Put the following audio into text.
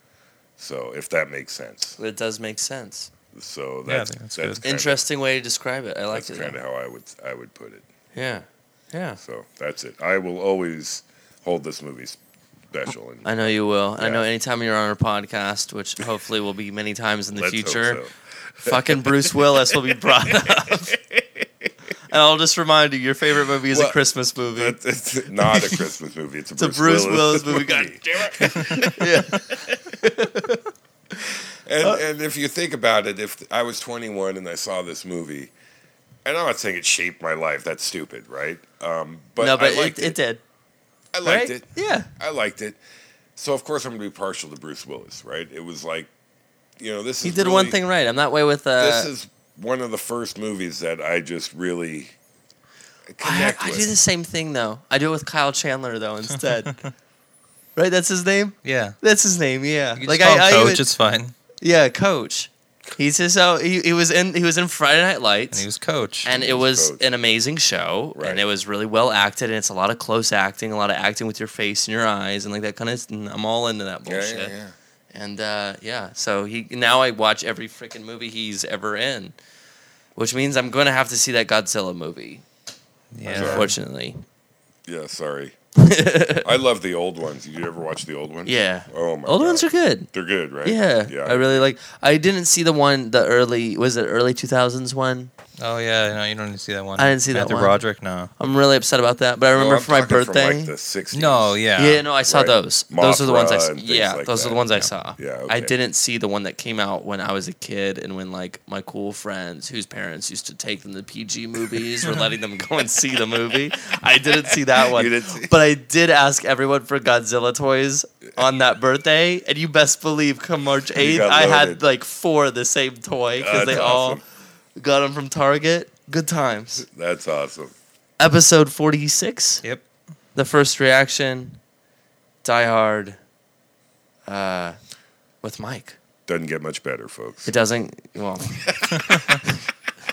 So if that makes sense. It does make sense. So Yeah, I that's think that's that's, good. kind of, Interesting way to describe it. I like that's it. kind though. of how I would I would put it. Yeah. Yeah. So that's it. I will always hold this movie special and I know you will. I Yeah. know anytime you're on our podcast, which hopefully will be many times in the Let's hope future, so. fucking Bruce Willis will be brought up. and I'll just remind you, your favorite movie is a Well, Christmas movie. That- It's not a Christmas movie. It's a It's a Bruce, Bruce Willis, Willis movie. God damn it! yeah. and, and if you think about it, if I was 21 and I saw this movie, and I'm not saying it shaped my life. That's stupid, right? Um, but, no, but I liked it, it did. I liked right? it. Yeah. I liked it. So of course I'm going to be partial to Bruce Willis, right? It was like, you know, this He is did one really- thing right. I'm that way with. Uh, This is one of the first movies that I just really I, connect I with. do the same thing though. I do it with Kyle Chandler though instead. right? That's his name. Yeah, That's his name. Yeah. you can just call him coach. even- it's fine. yeah, coach. He's just oh he, he was in he was in Friday Night And Lights. he was coach. and it was was coach. an amazing show Right. and it was really well acted and it's a lot of close acting a lot of acting with your face and your eyes and like that kind of i'm all into that yeah, bullshit yeah, yeah. and uh, yeah so he now i watch every freaking movie he's ever in which means i'm going to have to see that godzilla movie yeah, unfortunately Yeah, sorry. I love the old ones. Did you ever watch the old ones? yeah Oh my old God. ones are good They're good, right? yeah, Yeah. i really like i didn't see the one the early was it early 2000s one oh yeah, no, you don't need to see that one. I didn't see that Matthew one. Broderick, no, i'm really upset about that but i remember Oh, I'm for my talking from, birthday like the 60s. no, yeah, Yeah, no, I saw Right. those. those are the ones I. Mothra s- and things Yeah, like those are that. the ones I Yeah. saw. Yeah, I okay. didn't see the one that came out when I was a kid and when like my cool friends whose parents used to take them to PG movies were letting them go and see the movie. I didn't see that one, You didn't see- but I did ask everyone for Godzilla toys on that birthday, and you best believe, come March eighth, got I loaded. Uh, had like four of the same toy because they That's awesome. all got them from Target. Good times. That's awesome. Episode forty six yep. the first reaction, Die Hard, uh, with Mike. Doesn't get much better, folks. It doesn't. Well,